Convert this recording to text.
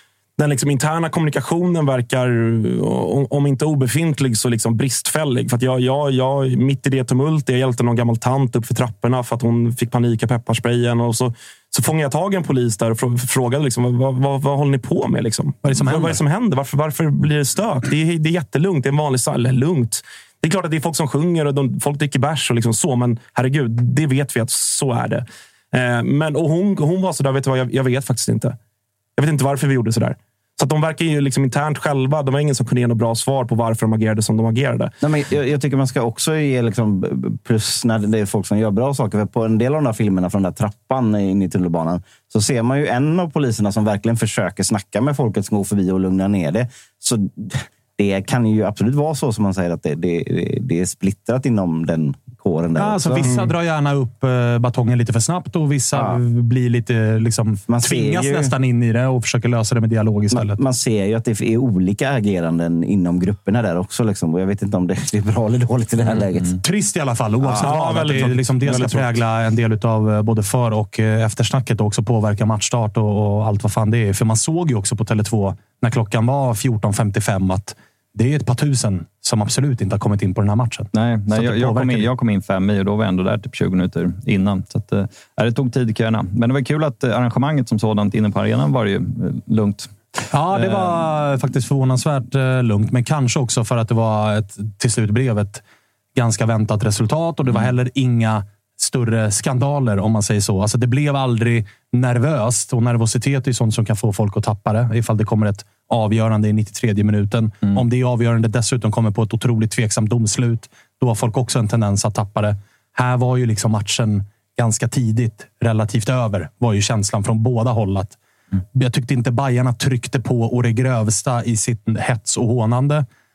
den liksom interna kommunikationen verkar, om inte obefintlig, så liksom bristfällig. För jag, jag, jag, mitt i det tumultet, jag hjälpte någon gammal tant upp för trapporna för att hon fick panik av pepparsprayen. Och så, så fångade jag tag i en polis där och frågade liksom, vad, vad, vad håller ni på med? Liksom? Vad är det som händer? Vad är det som händer? Varför, varför blir det stök? Det är, det är jättelugnt. Det är en vanlig eller lugnt. Det är klart att det är folk som sjunger och de, folk dricker bärs och liksom så, men herregud, det vet vi att så är det. Eh, men, och hon, hon var sådär, vet du vad, jag, jag vet faktiskt inte. Jag vet inte varför vi gjorde sådär. Så de verkar ju liksom internt själva. Det var ingen som kunde ge något bra svar på varför de agerade som de agerade. Nej, men jag, jag tycker man ska också ge liksom, plus när det är folk som gör bra saker. För på en del av de där filmerna från den där trappan in i tunnelbanan så ser man ju en av poliserna som verkligen försöker snacka med folket som går förbi och lugna ner det. Så det kan ju absolut vara så som man säger att det, det, det är splittrat inom den kåren. Där ja, alltså, vissa mm. drar gärna upp eh, batongen lite för snabbt och vissa ja. blir lite, liksom, man tvingas ju, nästan in i det och försöker lösa det med dialog istället. Man, man, ser ju att det är olika ageranden inom grupperna där också. Liksom. Och jag vet inte om det är bra eller dåligt i det här mm. läget. Trist i alla fall, oavsett ja, vad. det, liksom, det ska prägla en del av eh, både för och eh, eftersnacket och också påverka matchstart och, och allt vad fan det är. För man såg ju också på Tele2 när klockan var 14.55 att det är ett par tusen som absolut inte har kommit in på den här matchen. Nej, nej jag, jag, kom in, jag kom in fem i och då var jag ändå där typ 20 minuter innan. Så att, äh, det tog tid i köerna. Men det var kul att äh, arrangemanget som sådant inne på arenan var ju äh, lugnt. Ja, det var äh, faktiskt förvånansvärt äh, lugnt. Men kanske också för att det var ett, till slut blev ett ganska väntat resultat och det var mm. heller inga större skandaler om man säger så. Alltså, det blev aldrig nervöst och nervositet är sånt som kan få folk att tappa det ifall det kommer ett avgörande i 93 minuten. Mm. Om det avgörande dessutom kommer på ett otroligt tveksamt domslut, då har folk också en tendens att tappa det. Här var ju liksom matchen ganska tidigt relativt över, var ju känslan från båda håll. Att mm. Jag tyckte inte Bajarna tryckte på och det grövsta i sitt hets och hånande.